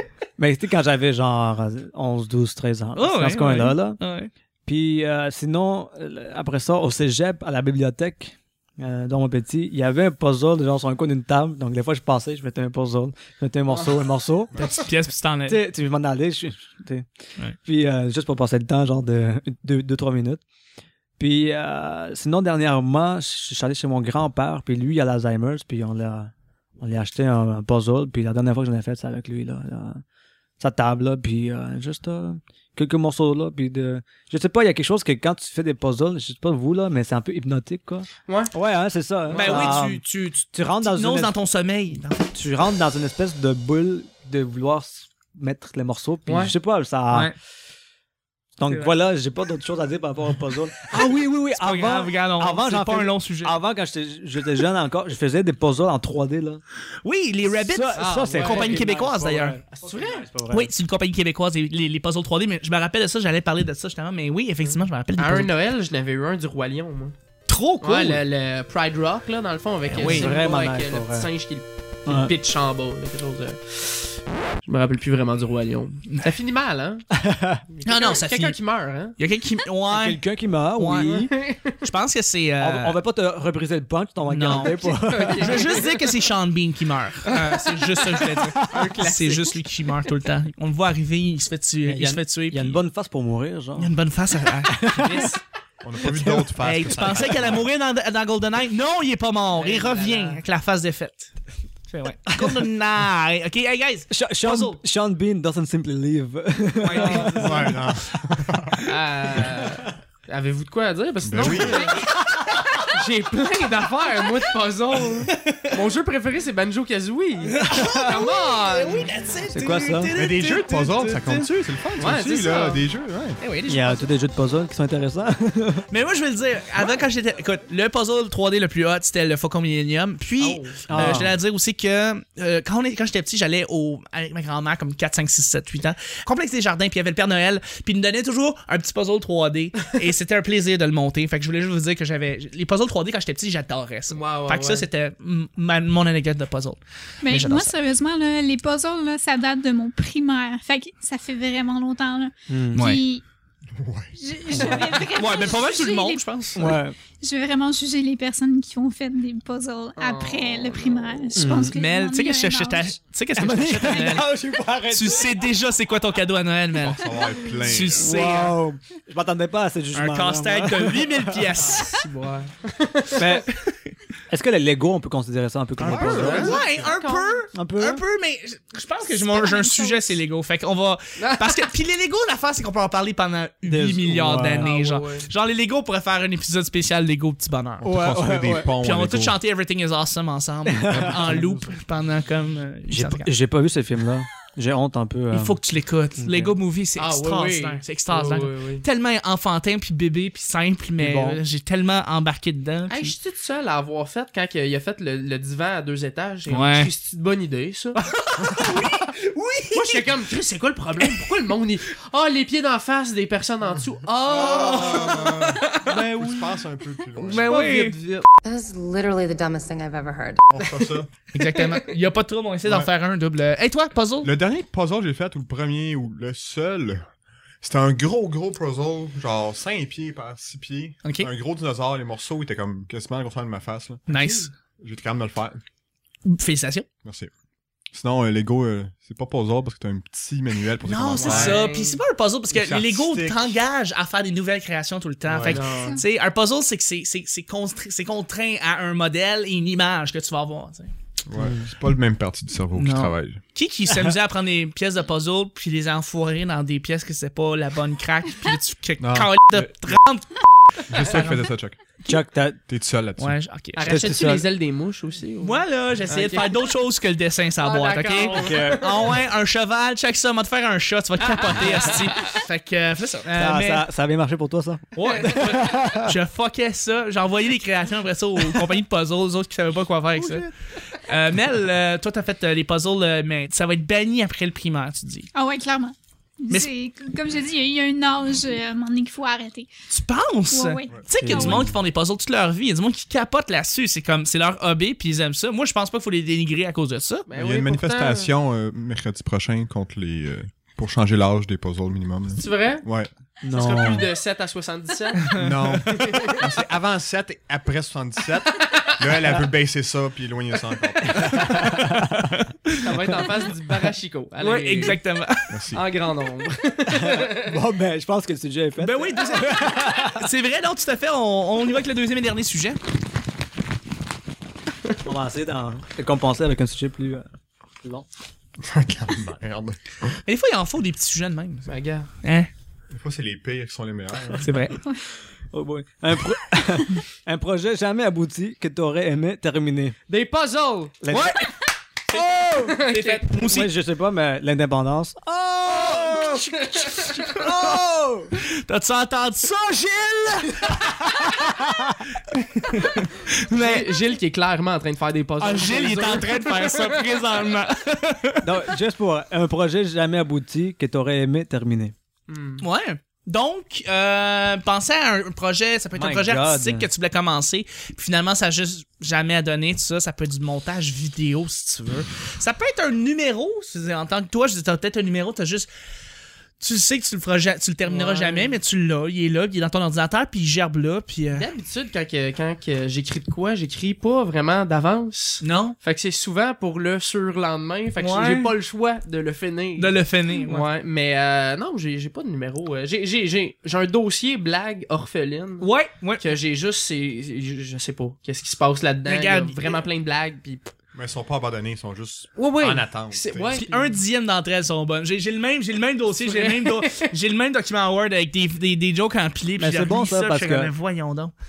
Mais c'était quand j'avais genre euh, 11, 12, 13 ans, Oh, là, dans ouais, ce coin-là. ouais. Là. Puis euh, sinon, euh, après ça, au cégep, à la bibliothèque, euh, dans mon petit, il y avait un puzzle, genre sur un coin d'une table. Donc, des fois, je passais, je mettais un puzzle, je mettais un morceau, un morceau. Ta petite pièce, puis tu t'en Tu sais, tu- je m'en allais, je, je- tu sais. Ouais. Puis euh, juste pour passer le temps, genre de 2-3 minutes. Puis euh, sinon, dernièrement, je suis allé chez mon grand-père, puis lui, il a l'Alzheimer's, puis on l'a on lui a acheté un, un puzzle, puis la dernière fois que j'en ai fait, c'est avec lui, là. là, sa table, là, puis euh, juste euh, quelques morceaux, là, puis de... Je sais pas, il y a quelque chose que quand tu fais des puzzles, je sais pas vous, là, mais c'est un peu hypnotique, quoi. Ouais. Ouais, hein, c'est ça. hein. Ben Ça, oui, tu, tu, tu, tu rentres dans une t'hypnoses dans ton sommeil. dans- tu rentres dans une espèce de boule de vouloir s- mettre les morceaux puis Ouais. je sais pas ça Ouais. donc C'est vrai. voilà j'ai pas d'autre chose à dire par rapport au puzzle ah oui oui oui Pas grave, avant regarde, on- avant, c'est j'en pas fais- Ah, un long sujet. avant quand j'étais j'étais jeune encore je faisais des puzzles en 3D là Oui, les Rabbits. ça, ah, ça, c'est compagnie québécoise d'ailleurs. C'est vrai? Oui, c'est une compagnie québécoise, les, les- les puzzles 3D, mais je me rappelle de ça, j'allais parler de ça justement, mais oui, effectivement, je me rappelle des À un puzzles. Noël, je n'avais eu un du Roi Lion, moi. Trop cool! Ouais, le, le Pride Rock, là, dans le fond, avec, Eh euh, oui, Simba, vraiment avec nice, euh, pour le vrai. petit singe qui le qui le Ouais. pitch en bas, là, quelque chose de... Je me rappelle plus vraiment du Roi Lion. Ça finit mal, hein? Non, non, ça Quelqu'un finit. qui meurt, hein? Il y a quelqu'un qui. Ouais, quelqu'un qui meurt oui je pense que c'est. euh, on, va- on va pas te rebriser le punch on va Non. garder pour Je veux juste dire que c'est Sean Bean qui meurt. Euh, c'est juste ça que je voulais dire. C'est juste lui qui meurt tout le temps. On le voit arriver, il se fait tuer. Il y Il a se fait tuer. il y a puis- une bonne face pour mourir genre il y a une bonne face à. à- On n'a pas vu d'autres faces. Hey, que tu ça. pensais qu'elle allait mourir dans, dans GoldenEye? Non, il est pas mort. Hey, Il revient là, là. avec la face défaite. Fait, ouais. GoldenEye. Ok, hey guys. Sha- Sean, Puzzle. Sean Bean doesn't simply live Ouais, non. Euh, Avez-vous de quoi à dire? Parce que Ben sinon, oui. j'ai plein d'affaires, moi, de puzzles. Mon jeu préféré, c'est Banjo Kazooie. Come on! C'est quoi ça? Mais des jeux de puzzle, ça compte-tu? C'est le fun, ça Ouais, aussi, c'est là. ça. Des jeux, ouais. Eh oui, les il y a tous des jeux de puzzle qui sont intéressants Mais moi, je vais le dire, avant, quand j'étais. Écoute, le puzzle 3D le plus hot, c'était le Faucon Millennium. Puis, Oh. euh, Ah. je tenais à dire aussi que euh, quand, on est- quand j'étais petit, j'allais au, avec ma grand-mère, comme 4, 5, 6, 7, 8 ans, complexe des jardins, puis il y avait le Père Noël, puis il nous donnait toujours un petit puzzle 3D. et c'était un plaisir de le monter. Fait que je voulais juste vous dire que j'avais. Les puzzles 3D, quand j'étais petit, j'adorais ça. Ouais, ouais, fait que ça, ouais. c'était mm, ma- mon anecdote de puzzle. Mais, Mais j'adore moi, ça. sérieusement, là, les puzzles, là, ça date de mon primaire. Fait que ça fait vraiment longtemps. Là. Puis, je, je vais vraiment Ouais, mais pas mal tout juger le monde, les- je pense. ouais je vais vraiment juger les personnes qui ont fait des puzzles après le primaire. Je pense que. Hmm. Mel, j'en tu sais ai qu'est-ce que un je t'ach- âge. tu sais qu'est-ce que je t'achète à Noël? Tu sais déjà c'est quoi ton cadeau à Noël, Mel. Ça va être plein. Tu là. sais. hein. Wow! Je m'attendais pas à ce Un jugement. casse-tête de 8000 pièces. Est-ce que le Lego, on peut considérer ça un peu comme un puzzle? Ouais, un peu. Un peu. Un peu, mais je- je pense que j'ai pas mon- la j'ai un même sujet, chose. c'est Lego. Fait qu'on va. Parce que. Puis les Lego, l'affaire, c'est qu'on peut en parler pendant 8 Des- milliards ouais. d'années. Ah, genre. ouais, ouais. genre, les Lego pourraient faire un épisode spécial Lego Petit Bonheur. On peut construire des ponts. Puis on va avec tous au- chanter Everything is Awesome ensemble, comme en loop, pendant comme. euh, J'ai 850. pas- J'ai pas vu ce film-là. J'ai honte un peu. euh. Il faut que tu l'écoutes. ok. Lego Movie, c'est Ah, oui, extraordinaire. oui. C'est extraordinaire. Oui, oui, oui. Tellement enfantin, puis bébé, puis simple, mais bon. euh, j'ai tellement embarqué dedans. Hey, je puis- suis toute seule à avoir fait quand il a fait le, le divan à deux étages. Ouais. Ouais. C'est une bonne idée, ça. oui, Moi, j'étais comme, Chris, c'est quoi le problème? Pourquoi le monde est. Ah, les pieds d'en face des personnes en dessous. Ah! ben oui. Tu passes un peu plus loin. Mais oui! That is literally the dumbest thing I've ever heard. On fera ça. Exactement. Il y a pas de trouble, on essaie d'en Ouais. faire un double. Et toi, puzzle? Le dernier puzzle que j'ai fait, ou le premier, ou le seul, c'était un gros, gros puzzle, genre 5 pieds par 6 pieds. Ok. Un gros dinosaure, les morceaux étaient comme quasiment la grosseur de ma face. là. Nice. J'ai quand même de le faire. Félicitations. Merci. Sinon, euh, Lego, euh, c'est pas puzzle parce que t'as un petit manuel pour dire Non, comment c'est faire. ça. Puis c'est pas un puzzle parce que C'est Lego artistique. t'engage à faire des nouvelles créations tout le temps. Ouais. Fait que, Non. tu sais, un puzzle, c'est que c'est- c'est c'est constri- c'est contraint à un modèle et une image que tu vas avoir. tu sais. Ouais, c'est pas le même partie du cerveau qui Non. travaille. Qui qui s'amusait à prendre des pièces de puzzle puis les enfoirer dans des pièces que c'est pas la bonne craque puis là, tu que Non. câlisse de Mais- 30 C'est ça qui faisait ça, Chuck. Chuck, Euh, t'as- T'es tout seul là-dessus. Ouais, j- OK. Reste Arrachais-tu seul. les ailes des mouches aussi? ou- Moi là, j'essayais de Ok. faire d'autres choses que le dessin sa Ah, boîte, d'accord. OK Ah ouais, un cheval, check ça, on va te faire un chat, tu vas te capoter asti. Fait que euh, fais ça. Euh, ça, mais- ça, ça a bien marché pour toi, ça? Ouais. je fuckais ça. J'envoyais les créations après ça aux compagnies de puzzles, aux autres qui savaient pas quoi faire avec ça. Euh, Mel, euh, toi, t'as fait euh, les puzzles, euh, mais ça va être banni après le primaire, tu dis. Ah ouais, clairement. Mais C'est- Comme je dis, il y a un âge, euh, à un moment donné, qu'il faut arrêter. Tu penses? Ouais, ouais. Tu sais qu'il y a Ah du ouais. monde qui font des puzzles toute leur vie. Il y a du monde qui capote là-dessus. C'est comme, c'est leur hobby, puis ils aiment ça. Moi, je pense pas qu'il faut les dénigrer à cause de ça. Ben Il y a oui, une pourtant. manifestation euh, mercredi prochain contre les. euh, pour changer l'âge des puzzles minimum. là. C'est vrai? Ouais. Ça serait plus de 7 à 77. Non. c'est avant 7 et après 77. Là, elle, elle veut baisser ça puis éloigner ça encore. ça va être en face du Barachico. Allez, Ouais, exactement. Merci. En grand nombre. Bon, ben, je pense que le sujet est fait. ben oui, deuxième- c'est vrai, non, tout à fait. On, on y va avec le deuxième et dernier sujet. On va essayer d'en- de compenser avec un sujet plus euh, long. Merde. Mais des fois, il en faut des petits sujets de même. Ben, gars. Hein? Des fois, c'est les pires qui sont les meilleurs. hein. C'est vrai. Oh boy. Un, pro- un projet jamais abouti que t'aurais aimé terminer. Des puzzles! La- Ouais! Oh! C'est fait. Moi aussi. Moi, je sais pas, mais l'indépendance. Oh! Oh! T'as-tu entendu ça, Gilles? Mais. Gilles- Gilles qui est clairement en train de faire des puzzles. Ah, Gilles, il est en train de faire ça présentement. Donc, juste pour un projet jamais abouti que t'aurais aimé terminer. Hmm. Ouais. Donc, euh, pensez à un projet, ça peut être un My projet God. artistique que tu voulais commencer, puis finalement, ça a juste jamais à donner, tout ça. Ça peut être du montage vidéo, si tu veux. Ça peut être un numéro, si tu- en tant que toi, je dis, t'as peut-être un numéro, t'as juste... Tu sais que tu le, feras ja- tu le termineras Ouais. jamais, mais tu l'as, il est là, puis il est dans ton ordinateur, puis il gerbe là, puis... euh, D'habitude, quand, que- quand que j'écris de quoi, j'écris pas vraiment d'avance. Non? Fait que c'est souvent pour le surlendemain. Fait que Ouais. j'ai pas le choix de le finir. De le finir, Ouais. ouais. mais euh, non, j'ai j'ai pas de numéro. euh, J'ai j'ai- j'ai- j'ai un dossier blague orpheline. Ouais, ouais. Que j'ai juste, c'est, je je sais pas, qu'est-ce qui se passe là-dedans. Mais Il y a regarde, vraiment plein de blagues. Puis... Mais ils sont pas abandonnés, ils sont juste Ouais, ouais. en attente. C'est- t'sais. ouais. Puis un dixième d'entre elles sont bonnes. J'ai j'ai le même, j'ai le même dossier, j'ai le même, do- j'ai le même document Word avec des, des, des jokes empilés. Mais puis c'est je bon, lis ça, puis parce je fais que- comme, Mais voyons donc.